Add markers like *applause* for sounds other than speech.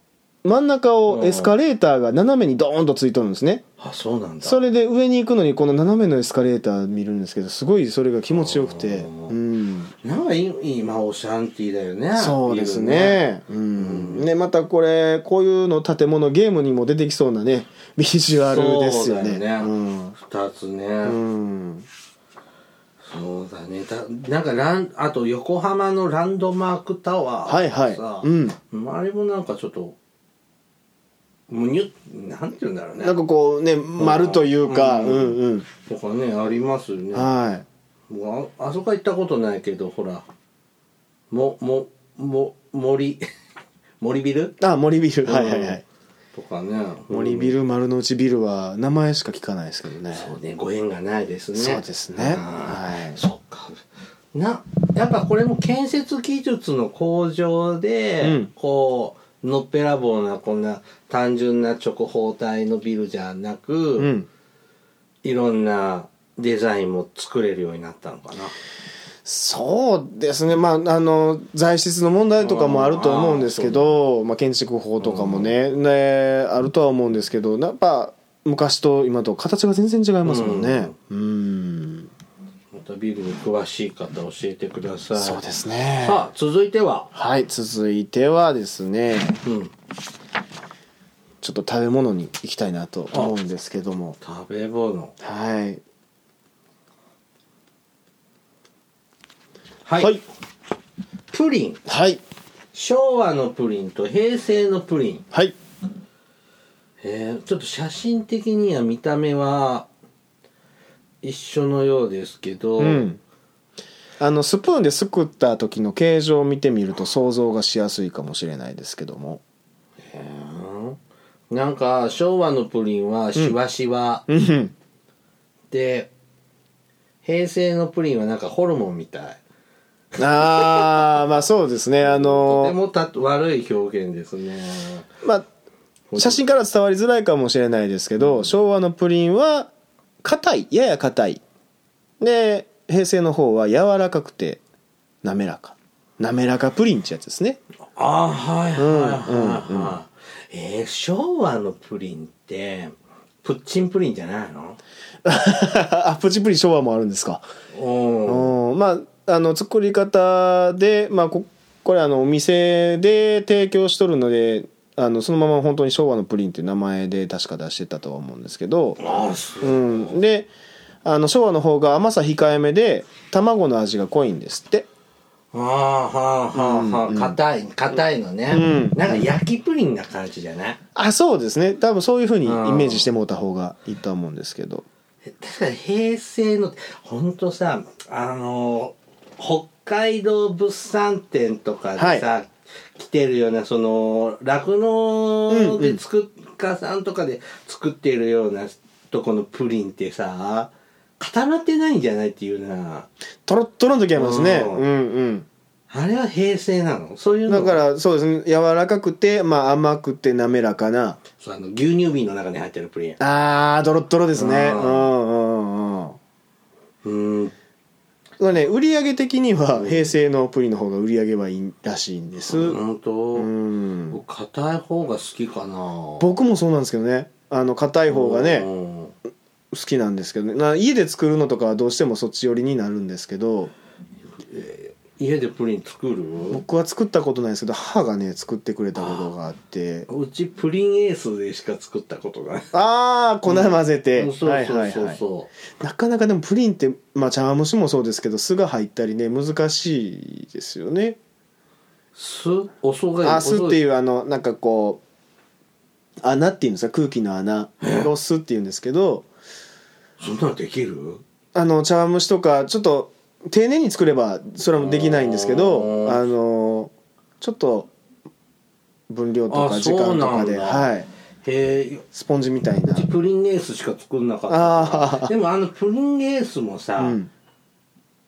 真ん中をエスカレーターが斜めにドーンとついとるんですねあそうなんだ。それで上に行くのにこの斜めのエスカレーター見るんですけどすごいそれが気持ちよくてうんうんなんかいい今オシャンティーだよね。そうですね。うん。ね、またこれ、こういうの建物ゲームにも出てきそうなね、ビジュアルですよね。そうだよねん。二つね、うん。そうだねだなんかランあと横浜のランドマークタワーはいさはい。うん。あれもなんかちょっとむにゅなんて言うんだろうねなんかこうね、丸というか、ううんんうん。とかねありますよねはもうああそこは行ったことないけどほらももも森 *laughs* 森ビルい。あ、森ビル。はいはいはい。とかね森ビルル、丸の内ビルは、名前しか聞かないですけどね。そうねご縁がないですねそうですね。はそっかなやっぱこれも建設技術の向上で、うんこうのっぺらぼうなこんな単純な直方体のビルじゃなく、い。うん。いろんなデザインも作れるようになったのかな。そうですね、まあ、あの材質の問題とかもあると思うんですけど、まあ、建築法とかもね,、ねあるとは思うんですけどやっぱ昔と今と形が全然違いますもんねうんまたビルに詳しい方教えてください。そうですねさあ続いては、はい続いてはですねうん、ちょっと食べ物に行きたいなと思うんですけども食べ物。はいはい、はい、プリン。はい昭和のプリンと平成のプリン。はいえーちょっと写真的には見た目は一緒のようですけど、うんあのスプーンですくった時の形状を見てみると想像がしやすいかもしれないですけどもへーなんか昭和のプリンはシワシワ、うんで平成のプリンはなんかホルモンみたいああまあそうですねあとてのもた悪い表現ですねまあ写真から伝わりづらいかもしれないですけど、昭和のプリンは硬いやや硬いで平成の方は柔らかくて滑らか滑らかプリンってやつです *laughs* ねあはいはいんはいはい、えー昭和のプリンってプッチンプリンじゃないのあプチプリン昭和もあるんですかうんうんまああの作り方で、まあ、ここれあのお店で提供しとるのであのそのまま本当に昭和のプリンっていう名前で確か出してたとは思うんですけど、あすうん、であの昭和の方が甘さ控えめで卵の味が濃いんですってあーはあはあはあ硬い硬いのね、うんなんか焼きプリンな感じじゃないあそうですね多分そういうふうにイメージしてもうた方がいいとは思うんですけど確かに平成のほんとさあの北海道物産展とかでさ、来てるようなその酪農で作っ、家さんとかで作ってるようなとこのプリンってさ固まってないんじゃないっていうなとろっとろの時ありますねうんうんうんあれは平成なのそういうだのからそうですね柔らかくて、まあ、甘くて滑らかなそうあの牛乳瓶の中に入ってるプリンあードロッドロですねううんんうんうんうんまあね売り上げ的には平成のプリンの方が売り上げはいいらしいんですう本当ん僕硬い方が好きかな僕もそうなんですけどねあの硬い方がねうん好きなんですけどねな家で作るのとかはどうしてもそっち寄りになるんですけど家でプリン作る僕は作ったことないですけど母がね作ってくれたことがあってうちプリンエースでしか作ったことがない。ああ粉混ぜて、そうそうそうそなかなかでもプリンって、まあ、茶碗蒸しもそうですけど酢が入ったりね難しいですよねう。酢、おそが。あ酢っていううあのなんかこう穴っていうんですか空気の穴を酢っていうんですけどそんなのできるあの茶碗蒸しとかちょっと丁寧に作ればそれもできないんですけどあーあのちょっと分量とあか時間とかそうなんで、だはい、へえ、スポンジみたいうなちプリンエースしか作んなかった。ああでもあのプリンエースもさ、うん